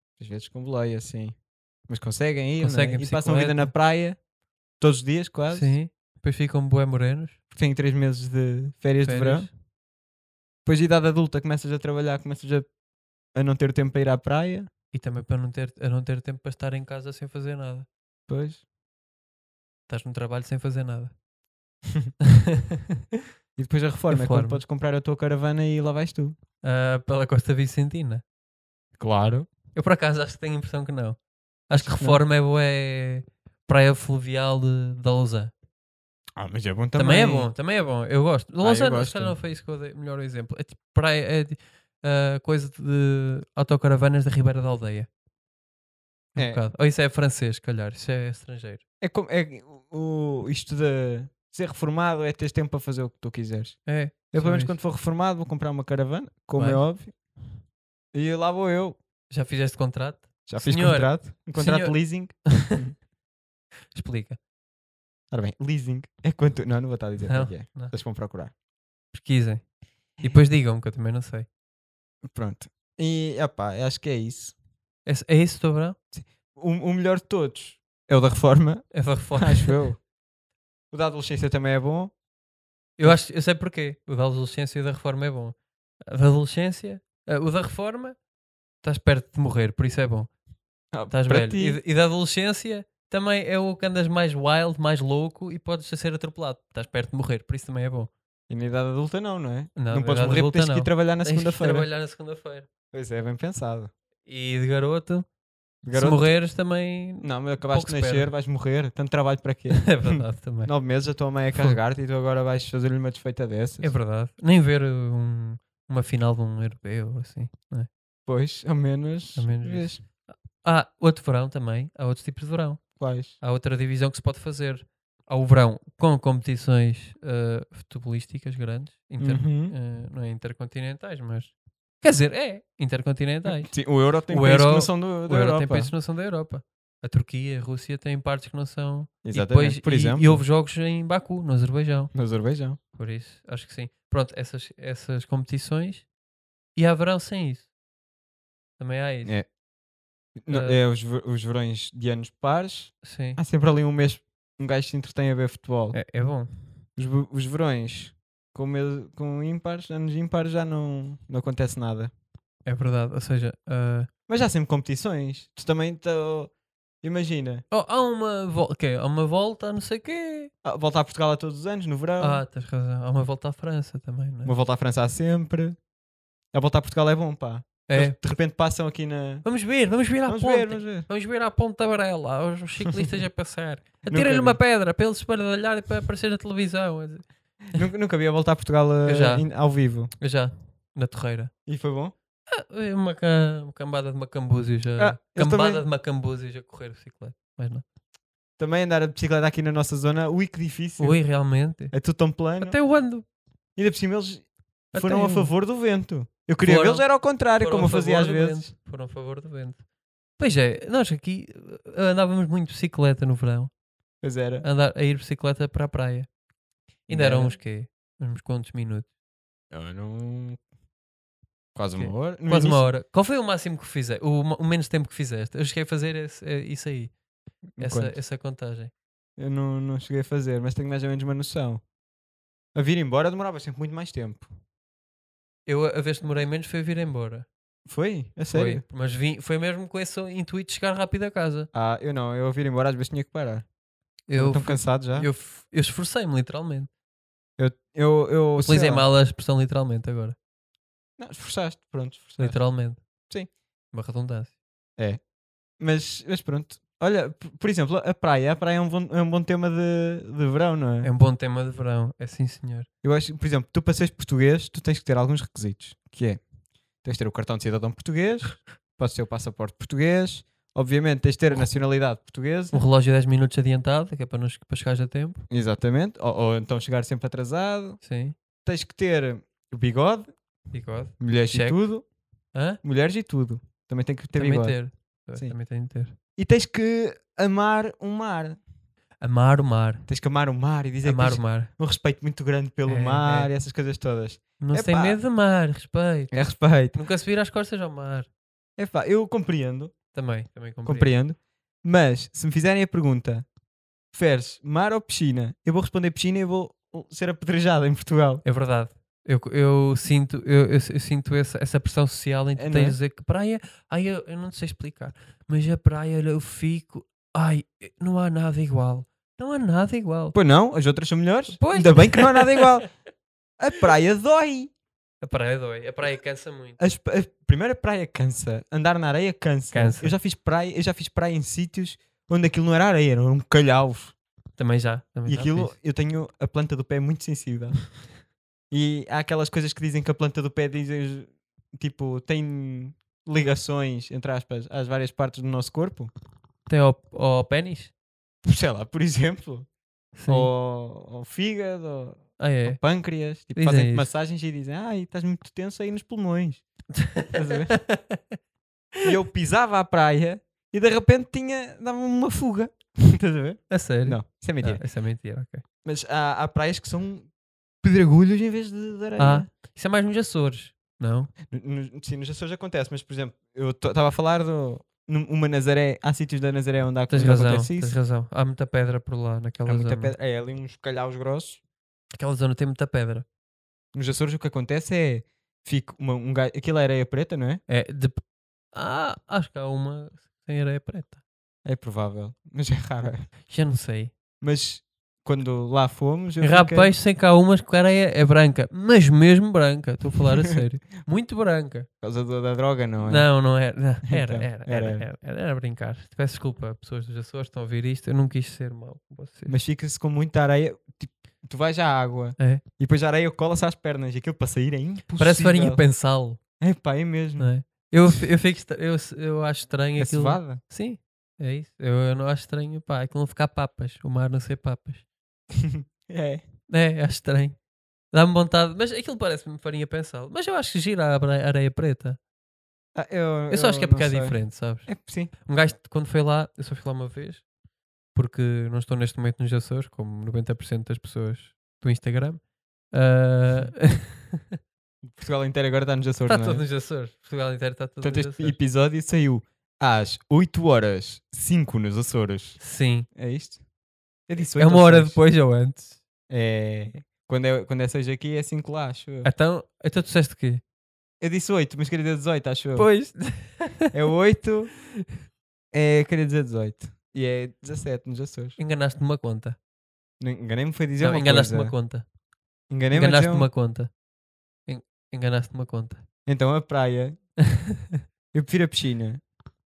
Às vezes com boleia, assim. Mas conseguem ir não é? Conseguem, e passam a vida na bicicleta. praia todos os dias, quase. Sim, depois ficam bué morenos. Porque têm três meses de férias, de férias. verão. Depois de idade adulta começas a trabalhar, começas a, a não ter tempo para ir à praia. E também para não ter, a não ter tempo para estar em casa sem fazer nada. Depois. Estás no trabalho sem fazer nada. E depois a reforma, é Reforma. quando podes comprar a tua caravana e lá vais tu. Ah, pela Costa Vicentina. Claro. Eu por acaso acho que tenho a impressão que não. Acho que Acho que não. reforma é bué praia fluvial de, da Lousã. Ah, mas é bom Também, é bom, também é bom. Eu gosto. eu Lausanne, gosto. se calhar não foi isso que eu dei melhor exemplo. É tipo praia, é ti- ah, coisa de autocaravanas da Ribeira da Aldeia. Um É. bocado. Ou isso é francês, se calhar. Isso é estrangeiro. É como, é, o- o, isto de ser reformado é teres tempo para fazer o que tu quiseres. É. Eu, só pelo menos, isso. quando for reformado, vou comprar uma caravana, como é Vais. óbvio. E lá vou eu. Já fizeste contrato? Já fiz Senhor, contrato. Um contrato senhor- de leasing. Explica. Ora bem, leasing é quanto. Não, não vou estar a dizer Não, o que é. não. Vocês vão procurar. Pesquisem. E depois digam-me que eu também não sei. Pronto. E, opá, eu acho que é isso. É, é isso, estou verão? O, o melhor de todos é o da reforma, É da reforma. acho eu. O da adolescência também é bom. Eu, acho, eu sei porquê. O da adolescência e o da reforma é bom. A da adolescência, ah, o da reforma, estás perto de morrer, por isso é bom. Ah, Estás para velho. ti. E, e da adolescência também é o que andas mais wild, mais louco e podes ser atropelado. Estás perto de morrer, por isso também é bom. E na idade adulta não, não é? Não, Não, na podes morrer idade porque adulta tens que não. ir trabalhar na Tens que segunda-feira. trabalhar na segunda-feira. Pois é, bem pensado. E de garoto, Garoto, se morreres também. Não, mas acabaste pouco de se nascer, perde. vais morrer. Tanto trabalho para quê? É verdade também. Nove meses a tua mãe é a carregar-te e tu agora vais fazer-lhe uma desfeita dessas. É verdade. Nem ver um- uma final de um europeu ou assim. não é? Pois, ao menos. Ao menos vês Há outro verão também. Há outros tipos de verão. Quais? Há outra divisão que se pode fazer. Há o verão com competições ah, futebolísticas grandes. Inter, Uhum. ah, não é intercontinentais, mas. Quer dizer, é intercontinentais. Sim, o euro tem O países euro- que não são do, O da Euro Europa. tem países que não são da Europa. A Turquia, a Rússia têm partes que não são. Exatamente. E depois, Por e- exemplo, E, houve jogos em Baku, no Azerbaijão. no Azerbaijão. Por isso, acho que sim. Pronto, essas, essas competições. E há verão sem isso. Também há isso. É. No- Ah. é os, ver- os verões de anos pares. Sim. Há sempre ali um mês um gajo se entretém a ver futebol. É, é bom. Os, ve- os verões com, mês- com ímpares, anos ímpares já não, não acontece nada. É verdade. Ou seja, ah, Mas há sempre competições. Tu também tô... imagina, oh, há uma volta. Há uma volta a não sei quê. ah, voltar a Portugal a todos os anos, no verão. Ah, tens razão. Há uma volta à França também, não é? Uma volta à França há sempre. A volta a Portugal é bom, pá. É. Tá Eles de repente passam aqui na. Vamos ver, vamos ver à Vamos ponte. ver, vamos ver. Vamos ver à ponta amarela, os os ciclistas a passar. Nunca Atirem-lhe vi. uma pedra para ele se baralhar e para aparecer na televisão. é nunca, nunca vi a volta a Portugal ah, Eu já. in- ao vivo. Eu já, na torreira. E foi bom? Ah, Uma, ca- uma cambada de macambúzios a... Ah, eu cambada também- de macambúzios a correr bicicleta. Mas não. Também andar a bicicleta aqui na nossa zona, ui que difícil. Ui, realmente. É tudo tão plano. Até eu ando. Ainda por cima eles Até foram a eu. favor do vento. Eu queria Foram. vê-los, era ao contrário, Foram como a eu fazia às favor do vezes. vento. Foram a favor do vento. Pois é, nós aqui uh, andávamos muito de bicicleta no verão. Pois era. A, andar, a ir de bicicleta para a praia. Ainda Era. eram uns quê? Uns quantos minutos? Eu não. Quase uma hora. Quase uma hora. Qual foi o máximo que fiz? O, ma- o menos tempo que fizeste? Eu cheguei a fazer esse- eh, isso aí. Essa, essa contagem. Eu não, não cheguei a fazer, mas tenho mais ou menos uma noção. A vir embora demorava sempre muito mais tempo. Eu, a a vez que demorei menos foi vir embora. Foi? A sério? Foi. Mas vim, foi mesmo com esse intuito de chegar rápido a casa. Ah, eu não, eu a vir embora às vezes tinha que parar. Eu, Estão cansado já? Eu, eu, f- eu esforcei-me literalmente. eu, eu sei Utilizei lá. mal a expressão literalmente agora. Não, esforçaste, pronto, esforçaste. Literalmente. Sim. Uma redundância. Mas, mas pronto. Olha, p- por exemplo, a praia. A praia é um bom, é um bom tema de, de verão, não é? É um bom tema de verão. É sim, senhor. Eu acho, por exemplo, tu para seres português, tu tens que ter alguns requisitos, que é, tens de ter o cartão de cidadão português, podes ter o passaporte português, obviamente tens de ter a nacionalidade portuguesa, Um relógio 10 minutos adiantado, que é para, nos, para chegares a tempo. exatamente, ou, ou então chegar sempre atrasado, Sim. tens que ter o bigode, Bigode. mulheres e Check. tudo, Hã? mulheres e tudo, também tem que ter Também bigode. ter. Sim. Também tenho de ter. E tens que amar o mar, Amar o mar. tens que amar o mar e dizer que Amar tens o mar. um respeito muito grande pelo É, mar é. e essas coisas todas. Não se tem Epá. medo de mar. Respeito. É respeito. Nunca se vira as costas ao mar. Epá, eu compreendo, Também. Também compreendo. Compreendo. Mas se me fizerem a pergunta, preferes mar ou piscina? Eu vou responder piscina e eu vou uh, ser apedrejado em Portugal. É verdade. Eu, eu sinto, eu, eu- eu sinto essa, essa pressão social em que É, não tens é? de dizer que praia. Ai, eu, eu não sei explicar, mas a praia olha, eu fico. Ai, eh, não há nada igual. Não há nada igual. Pois não, as outras são melhores. Pois. Ainda bem que não há nada igual. A praia dói. A praia dói, a praia cansa muito. As- a primeira praia cansa. Andar na areia cansa. Cansa. Eu já fiz praia, eu já fiz praia em sítios onde aquilo não era areia, era um calhau. Também já. Também E já aquilo, fiz. eu tenho a planta do pé muito sensível. e há aquelas coisas que dizem que a planta do pé dizem, tipo, tem ligações, entre aspas, às várias partes do nosso corpo. Tem ao, ao pênis? Sei lá, por exemplo. Sim. ou, ou fígado, ou, Ah, é. ou pâncreas. Tipo, Dizem fazem isso. massagens e dizem: Ai, estás muito tenso aí nos pulmões. Estás a ver? e eu pisava à praia e de repente tinha, dava-me uma fuga. Estás a ver? A sério? Não, isso é mentira. Ah, isso é mentira, ok. Mas há, há praias que são pedregulhos em vez de, de areia. Ah, isso é mais nos Açores, não? No- no- sim, nos Açores acontece, mas por exemplo, eu estava a falar do. num- Uma Nazaré, há sítios da Nazaré onde há Tens onde razão, acontece tens isso. razão. Há muita pedra por lá, naquela Há muita zona. pedra. É ali uns calhaus grossos. Aquela zona tem muita pedra. Nos Açores o que acontece é. Fica uma, um gajo, aquilo é areia preta, não é? É, de- Ah, acho que há uma sem areia preta. É provável, mas é raro. Já não sei. Mas quando lá fomos, eu Errar fiquei- peixe sem cá umas que a areia é branca. Mas mesmo branca, estou a falar a sério. Muito branca. por causa do- da droga, não é? Não, não era. Não, Era, Então, era, era, era, era, era, era brincar. Peço desculpa, pessoas dos Açores estão a ouvir isto. Eu não quis ser mau com vocês. Mas fica-se com muita areia. Tipo, tu vais à água É. e depois a areia cola-se às pernas e aquilo para sair é impossível. Parece farinha pensal, É pá, é mesmo. não é? Eu, eu, fico, estra- eu, eu acho estranho É aquilo. cevada. Sim, é isso. Eu, eu não acho estranho, pá, aquilo não ficar papas. O mar não ser papas. É. É, acho estranho. Dá-me vontade. Mas aquilo parece-me farinha pensal. Mas eu acho que gira a are- areia preta. Ah, eu, Eu só acho que é eu porque é não sei. diferente, sabes? É, sim. Um gajo, quando foi lá, eu só fui lá uma vez, porque não estou neste momento nos Açores, como 90% das pessoas do Instagram. Ah, Portugal inteiro agora está nos Açores, está não é? tudo nos Açores. Portugal inteiro está tudo Portanto, nos este Açores. episódio saiu às 8 horas 5 nos Açores. Sim. É isto? Eu disse É oito uma ou hora seis. depois ou antes. É. Quando é, quando é 6 aqui é 5 lá, acho eu. Então, então tu disseste o quê? Eu disse 8, mas queria dizer 18, acho eu. Pois. É 8, é, queria dizer 18. E é 17 nos Açores. Enganaste-me uma conta. Não, Enganei-me, foi dizer Não, uma enganaste-me coisa. uma conta. Enganei-me a dizer um Enganaste-me uma... uma conta. En- Enganaste-me uma conta. Então a praia, eu prefiro a piscina.